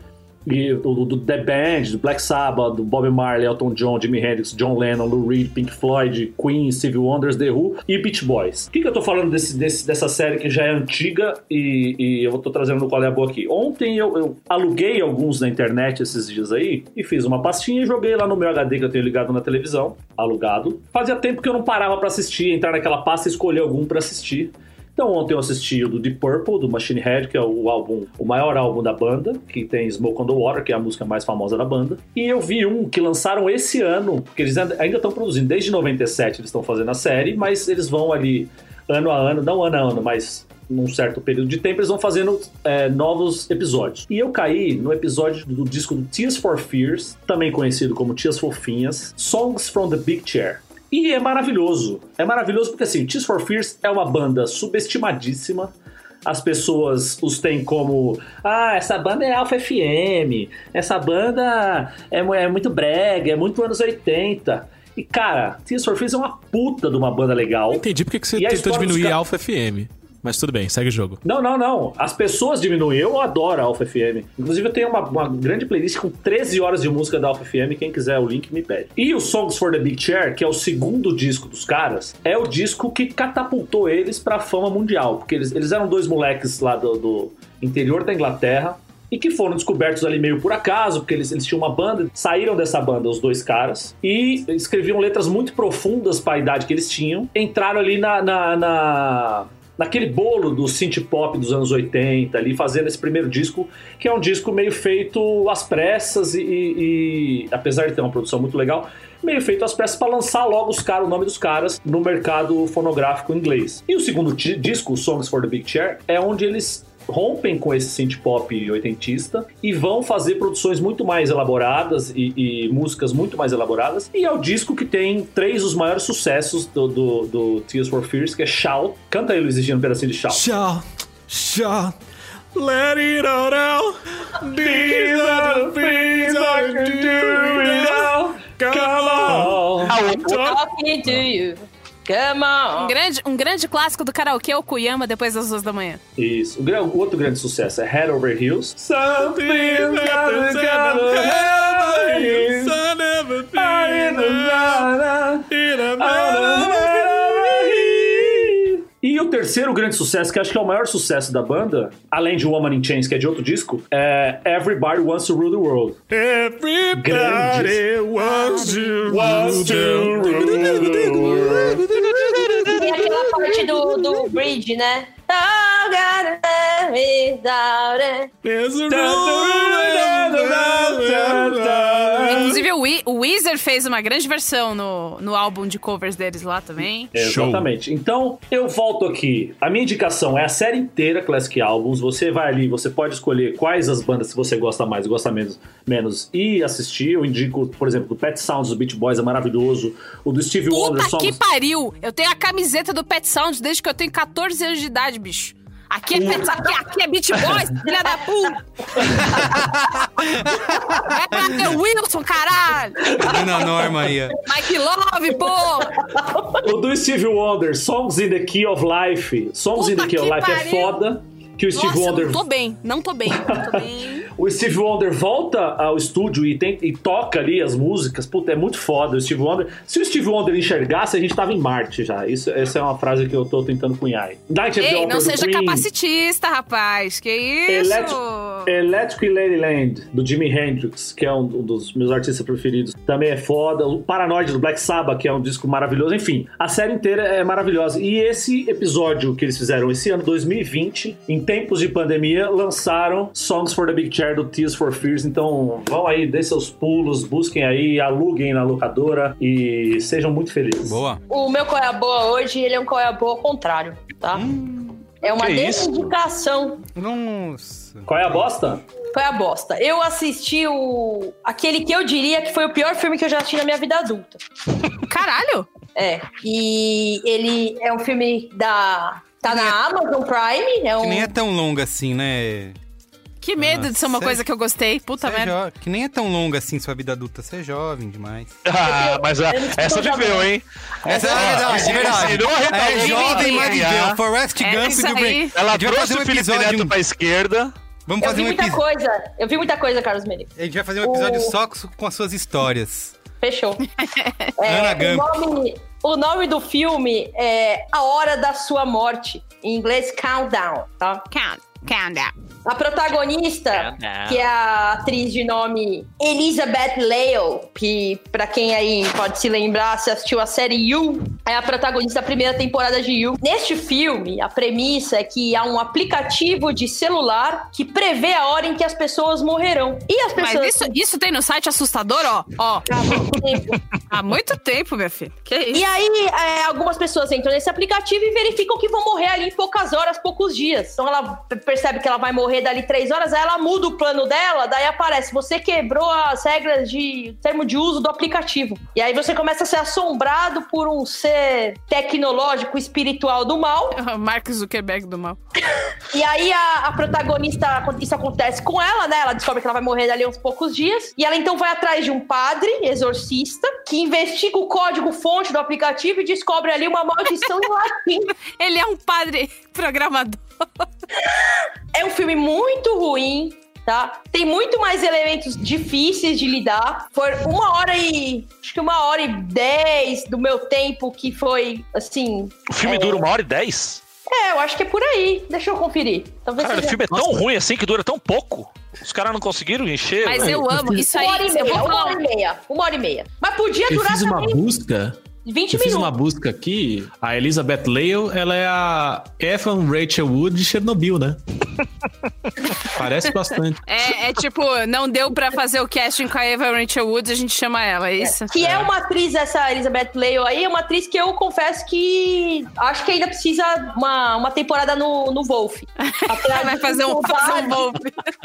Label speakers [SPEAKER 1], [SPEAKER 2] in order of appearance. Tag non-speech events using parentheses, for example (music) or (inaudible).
[SPEAKER 1] E do, do The Band, do Black Sabbath, do Bob Marley, Elton John, Jimi Hendrix, John Lennon, Lou Reed, Pink Floyd, Queen, Stevie Wonders, The Who e Beach Boys. Por que, que eu tô falando desse, desse- dessa série que já é antiga e, e eu tô trazendo no Qual é a Boa aqui? Ontem eu, eu aluguei alguns na internet esses dias aí e fiz uma pastinha e joguei lá no meu HD que eu tenho ligado na televisão, alugado. Fazia tempo que eu não parava pra assistir, entrar naquela pasta e escolher algum pra assistir. Então ontem eu assisti o do Deep Purple, do Machine Head, que é o álbum, o maior álbum da banda, que tem Smoke on the Water, que é a música mais famosa da banda. E eu vi um que lançaram esse ano, porque eles ainda ainda estão produzindo, desde 97 eles estão fazendo a série, mas eles vão ali ano a ano, não ano a ano, mas num certo período de tempo, eles vão fazendo é, novos episódios. E eu caí no episódio do disco do Tears for Fears, também conhecido como Tias Fofinhas, Songs from the Big Chair. E é maravilhoso. É maravilhoso porque assim, Tears for Fears é uma banda subestimadíssima. as pessoas os têm como ah, essa banda é Alpha FM, essa banda é, mu- é muito brega, é muito anos 80. E cara, Tears for Fears é uma puta de uma banda legal.
[SPEAKER 2] Eu entendi porque que você
[SPEAKER 1] E a
[SPEAKER 2] tentou
[SPEAKER 1] história dos
[SPEAKER 2] diminuir
[SPEAKER 1] ca-
[SPEAKER 2] a Alpha FM. Mas tudo bem, segue o jogo.
[SPEAKER 1] Não, não, não. As pessoas diminuem. Eu adoro a Alpha FM. Inclusive, eu tenho uma, uma grande playlist com 13 horas de música da Alpha FM. Quem quiser o link, me pede. E o Songs for the Big Chair, que é o segundo disco dos caras, é o disco que catapultou eles pra fama mundial. Porque eles, eles eram dois moleques lá do, do interior da Inglaterra. E que foram descobertos ali meio por acaso, porque eles, eles tinham uma banda, saíram dessa banda os dois caras e escreviam letras muito profundas para a idade que eles tinham. Entraram ali na- na- na naquele bolo do synth pop dos anos 80 ali, fazendo esse primeiro disco, que é um disco meio feito às pressas e, e- e, apesar de ter uma produção muito legal, meio feito às pressas para lançar logo os caras, o nome dos caras no mercado fonográfico inglês. E o segundo ti- disco, Songs for the Big Chair, é onde eles rompem com esse synth pop oitentista e vão fazer produções muito mais elaboradas e, e músicas muito mais elaboradas. E é o disco que tem três dos maiores sucessos do, do, do Tears for Fears, que é Shout. Canta aí, Luiz Egino, um pedacinho de Shout.
[SPEAKER 2] Tchau, tchau. Let it all out. These are the things I can do without. Come on.
[SPEAKER 3] Ah, o-
[SPEAKER 4] Talking to you. Come
[SPEAKER 5] Um
[SPEAKER 4] on.
[SPEAKER 5] grande, um grande clássico do karaokê é o Kuyama depois das duas da manhã.
[SPEAKER 1] Isso. O, gran- o outro grande sucesso é Head Over Heels.
[SPEAKER 2] Something's got to come over here. I never feel it.
[SPEAKER 1] E o terceiro grande sucesso, que acho que é o maior sucesso da banda, além de Woman in Chains, que é de outro disco, é Everybody Wants to Rule the World.
[SPEAKER 2] Everybody
[SPEAKER 1] Grandes.
[SPEAKER 2] wants to
[SPEAKER 1] Wants to rule
[SPEAKER 2] rule the
[SPEAKER 4] E aquela parte do, do bridge, né? Oh, gotta live without it.
[SPEAKER 2] There's a
[SPEAKER 1] É.
[SPEAKER 2] rule
[SPEAKER 5] Inclusive, o, Wee- o Weezer fez uma grande versão no, no álbum de covers deles lá também.
[SPEAKER 2] Show.
[SPEAKER 1] Exatamente. Então, eu volto aqui. A minha indicação é a série inteira Classic Albums. Você vai ali, você pode escolher quais as bandas que você gosta mais, gosta menos, menos e assistir. Eu indico, por exemplo, do Pet Sounds do Beat Boys, é maravilhoso. O do Steve Wonder,
[SPEAKER 5] Puta
[SPEAKER 1] Songs
[SPEAKER 5] que pariu! Eu tenho a camiseta do Pet Sound desde que eu tenho 14 anos de idade, bicho. Aqui é
[SPEAKER 1] Hum.
[SPEAKER 5] Pet Sound, aqui, aqui é Beat Boys,
[SPEAKER 1] (laughs)
[SPEAKER 5] filha da puta! é Peter Wilson, caralho!
[SPEAKER 6] Ana (laughs) Norma aí. ó.
[SPEAKER 5] Mike Love, pô!
[SPEAKER 1] O do Steve Wonder, Songs in the Key of Life. Songs in
[SPEAKER 5] Puta
[SPEAKER 1] the Key of
[SPEAKER 5] que
[SPEAKER 1] Life é
[SPEAKER 5] pariu.
[SPEAKER 1] foda. Que o Steve
[SPEAKER 5] Nossa,
[SPEAKER 1] Wonder.
[SPEAKER 5] não tô bem, não tô bem, não tô bem.
[SPEAKER 1] O Steve Wonder volta ao estúdio e, tem- e toca ali as músicas. Puta, é muito foda o Steve Wonder. Se o Steve Wonder enxergasse, a gente tava em Marte já. Isso, essa é uma frase que eu tô tentando cunhar aí. Night at the
[SPEAKER 5] Ei,
[SPEAKER 1] Opera
[SPEAKER 5] não
[SPEAKER 1] do
[SPEAKER 5] seja
[SPEAKER 1] Queen.
[SPEAKER 5] capacitista, rapaz, que isso!
[SPEAKER 1] Electric, Electric Ladyland, do Jimi Hendrix, que é um dos meus artistas preferidos, também é foda. O Paranoid, do Black Sabbath, que é um disco maravilhoso. Enfim, a série inteira é maravilhosa. E esse episódio que eles fizeram esse ano, 2020, em tempos de pandemia, lançaram Songs for the Big Chair do Tears for Fears. Então vão aí, dê seus pulos, busquem aí, aluguem na locadora e sejam muito felizes.
[SPEAKER 6] Boa.
[SPEAKER 4] O meu qual é a boa hoje, ele é um qual é a boa ao contrário, tá? é uma
[SPEAKER 3] Hum, que isso?
[SPEAKER 4] desindicação.
[SPEAKER 6] Nossa.
[SPEAKER 1] Qual é a bosta?
[SPEAKER 4] Qual é a bosta? Eu assisti o... aquele que eu diria que foi o pior filme que eu já assisti na minha vida adulta.
[SPEAKER 5] Caralho!
[SPEAKER 4] É. E ele é um filme da. Tá na Amazon Prime, é um.
[SPEAKER 6] Que nem é tão longa assim, né?
[SPEAKER 5] Que medo
[SPEAKER 6] Ah,
[SPEAKER 5] de ser uma
[SPEAKER 6] sei.
[SPEAKER 5] coisa que eu gostei, puta
[SPEAKER 6] Você é
[SPEAKER 5] merda.
[SPEAKER 6] jo- Que nem é tão longa assim sua vida adulta. Você é jovem demais.
[SPEAKER 3] Ah, mas a- essa viveu, hein?
[SPEAKER 6] Essa é a verdade, é verdade.
[SPEAKER 3] Ensinou a retalhar.
[SPEAKER 6] É jovem, mas viveu. Forrest
[SPEAKER 5] É
[SPEAKER 6] Gump
[SPEAKER 5] isso
[SPEAKER 6] do Brain.
[SPEAKER 5] aí.
[SPEAKER 3] ah, Ela
[SPEAKER 6] A gente vai
[SPEAKER 3] trouxe
[SPEAKER 6] fazer um
[SPEAKER 3] o Felipe
[SPEAKER 6] episódio-
[SPEAKER 3] Neto pra esquerda.
[SPEAKER 6] Vamos
[SPEAKER 4] Eu
[SPEAKER 6] fazer
[SPEAKER 4] vi
[SPEAKER 6] um
[SPEAKER 4] muita
[SPEAKER 6] episódio.
[SPEAKER 4] coisa. Eu vi muita coisa, Carlos Menezes.
[SPEAKER 6] A gente vai fazer um episódio
[SPEAKER 4] O-
[SPEAKER 6] só com com as suas histórias.
[SPEAKER 4] Fechou. É,
[SPEAKER 6] Ana
[SPEAKER 4] o,
[SPEAKER 6] Gump.
[SPEAKER 4] nome, o nome do filme é A Hora da Sua Morte. Em inglês, Countdown, tá?
[SPEAKER 5] Count, count down.
[SPEAKER 4] A protagonista,
[SPEAKER 3] Countdown.
[SPEAKER 4] que é a atriz de nome Elizabeth Lale, que pra quem aí pode se lembrar, se assistiu a série You, é a protagonista da primeira temporada de You. Neste filme, a premissa é que há um aplicativo de celular que prevê a hora em que as pessoas morrerão. E as pessoas...
[SPEAKER 5] Mas isso, isso tem no site assustador, ó. Ó,
[SPEAKER 4] Ah, bom,
[SPEAKER 5] há muito tempo, minha filha. Que isso?
[SPEAKER 4] E aí, é, algumas pessoas entram nesse aplicativo e verificam que vão morrer ali em poucas horas, poucos dias. Então ela p- percebe que ela vai morrer morrer dali três horas, aí ela muda o plano dela, daí aparece, você quebrou as regras de termo de uso do aplicativo. E aí você começa a ser assombrado por um ser tecnológico, espiritual do mal.
[SPEAKER 5] Mark é Zuckerberg do mal.
[SPEAKER 4] E aí a, a protagonista, isso acontece com ela, né? Ela descobre que ela vai morrer dali uns poucos dias. E ela então vai atrás de um padre, exorcista, que investiga o código-fonte do aplicativo e descobre ali uma maldição (laughs) em latim.
[SPEAKER 5] Ele é um padre (laughs) programador.
[SPEAKER 4] É um filme muito ruim, tá? Tem muito mais elementos difíceis de lidar. Foi uma hora e. Acho que uma hora e dez do meu tempo que foi, assim.
[SPEAKER 3] O filme
[SPEAKER 4] é,
[SPEAKER 3] dura uma hora e dez?
[SPEAKER 4] É, eu acho que é por aí. Deixa eu conferir. Talvez
[SPEAKER 3] Cara, o
[SPEAKER 4] seja-
[SPEAKER 3] filme é tão ruim assim que dura tão pouco. Os caras não conseguiram encher.
[SPEAKER 5] Mas eu amo isso aí.
[SPEAKER 4] Uma hora e
[SPEAKER 5] Eu
[SPEAKER 4] meia,
[SPEAKER 5] vou
[SPEAKER 4] uma
[SPEAKER 5] falar.
[SPEAKER 4] hora e meia. Uma hora e meia. Mas podia
[SPEAKER 2] Eu
[SPEAKER 4] durar
[SPEAKER 2] fiz uma
[SPEAKER 4] também
[SPEAKER 2] busca.
[SPEAKER 4] 20
[SPEAKER 2] Eu fiz uma
[SPEAKER 4] minutos.
[SPEAKER 2] busca aqui. A Elizabeth Lale, ela é a Evan Rachel Wood de Chernobyl, né? Parece bastante.
[SPEAKER 5] É, é tipo, não deu pra fazer o casting com a Eva Rachel Woods, a gente chama ela, é isso?
[SPEAKER 4] Que é uma atriz, essa Elizabeth Lale aí, é uma atriz que eu confesso que acho que ainda precisa uma, uma temporada no,
[SPEAKER 5] (laughs)
[SPEAKER 4] no Wolf. Apesar
[SPEAKER 5] Vai
[SPEAKER 4] de
[SPEAKER 5] fazer um,
[SPEAKER 4] que o
[SPEAKER 5] fazer um
[SPEAKER 4] Barbie
[SPEAKER 5] Wolf.
[SPEAKER 4] né?